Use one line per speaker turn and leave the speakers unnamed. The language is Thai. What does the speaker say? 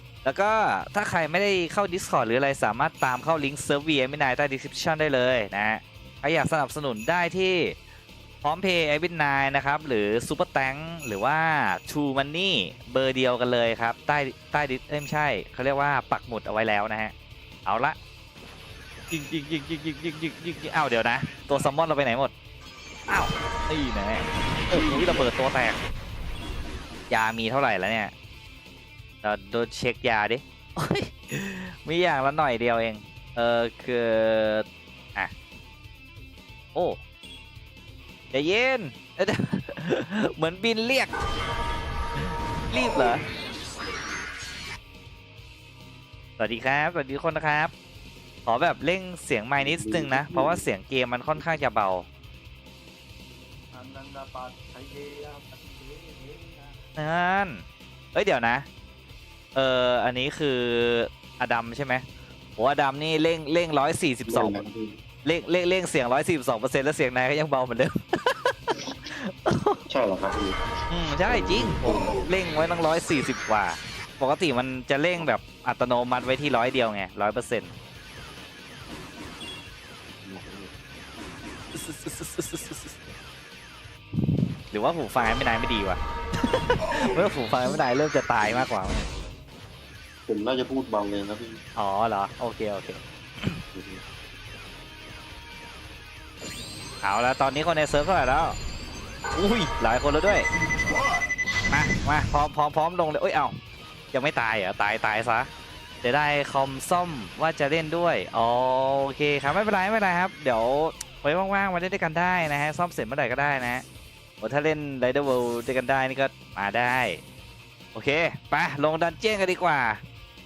แล้วก็ถ้าใครไม่ได้เข้า Discord หรืออะไรสามารถตามเข้าลิงก์เซิร์ฟเวียไม่นายใต้ description ได้เลยนะฮะใครอยากสนับสนุนได้ที่พร้อมเพย์ไอวินนายนะครับ หรือ Super t a n k หรือว่า True Money เบอร์เดียวกันเลยครับ ใต้ใต้ดิเอ้ยไม่ใช่ เขาเรียกว่าปักหมุดเอาไว้แล้วนะฮะ เอาละยิงยิงยิงยิงยิงยิงยิงยิงยิงอ้าวเดี๋ยวนะ ตัวซัมมอนเราไปไหนหมด อ้าว นี่แนะโอ้โหระเบิดตัวแตก ยามีเท่าไหร่แล้วเนี่ย เราดูเช็คยาดิโอ้ยมีอย่างละหน่อยเดียวเอง เออคืออะโอ้ใจเย็นเอ้ยเหมือนบินเรียก รีบเหรอ สวัสดีครับ สวัสดีทุกคนนะครับ ขอแบบเร่งเสียงไมค์นิดนึงนะ เพราะว่าเสียงเกมมันค่อนข้างจะเบา
อันนันดาปัตไทยเยาปัตเยเยนะ
นั่นเอ้ยเดี๋ยวนะ เอออันนี้คืออดัมใช่ไหมโอ้อดัมนี่เร่งเร่งร้อยสี่สิบสองเร่งเร่งเร่งเสียงร้อยสี่สิบสองเปอร์เซ็นต์แล้วเสียงนายก็ยังเบาเหมือนเดิม
ใช่เหรอครับพี่
อืมใช่จริงผมเร่งไว้ตั้งร้อยสี่สิบกว่า ปกติมันจะเร่งแบบอัตโนมัติไว้ที่ร้อยเดียวไงร้อยเปอร์เซ็นต์หรือว่าหูฟังไม่นายไม่ดีวะเมื่อหูฟังไม่นายเริ่มจะตายมากกว่า
ผมน่าจะพูดเบาเลยนะพี่
อ๋อเหรอ โอเค โอเค เอาแล้วตอนนี้คนในเซิร์ฟเท่าไหร่แล้ว อุ้ย หลายคนแล้วด้วย มา มา พร้อมพร้อมพร้อมลงเลยเอ้ย เอายังไม่ตายเหรอ ตาย ตายซะ จะได้คอมซ่อมว่าจะเล่นด้วย โอเคครับ ไม่เป็นไรไม่เป็นไรครับ เดี๋ยวไว้ว่างๆ มาเล่นด้วยกันได้นะฮะ ซ่อมเสร็จเมื่อไหร่ก็ได้นะฮะโอ้ถ้าเล่น Rider World ด้วยกันได้นี่ก็มาได้ โอเค ไป ลงดันเจี้ยนกันดีกว่า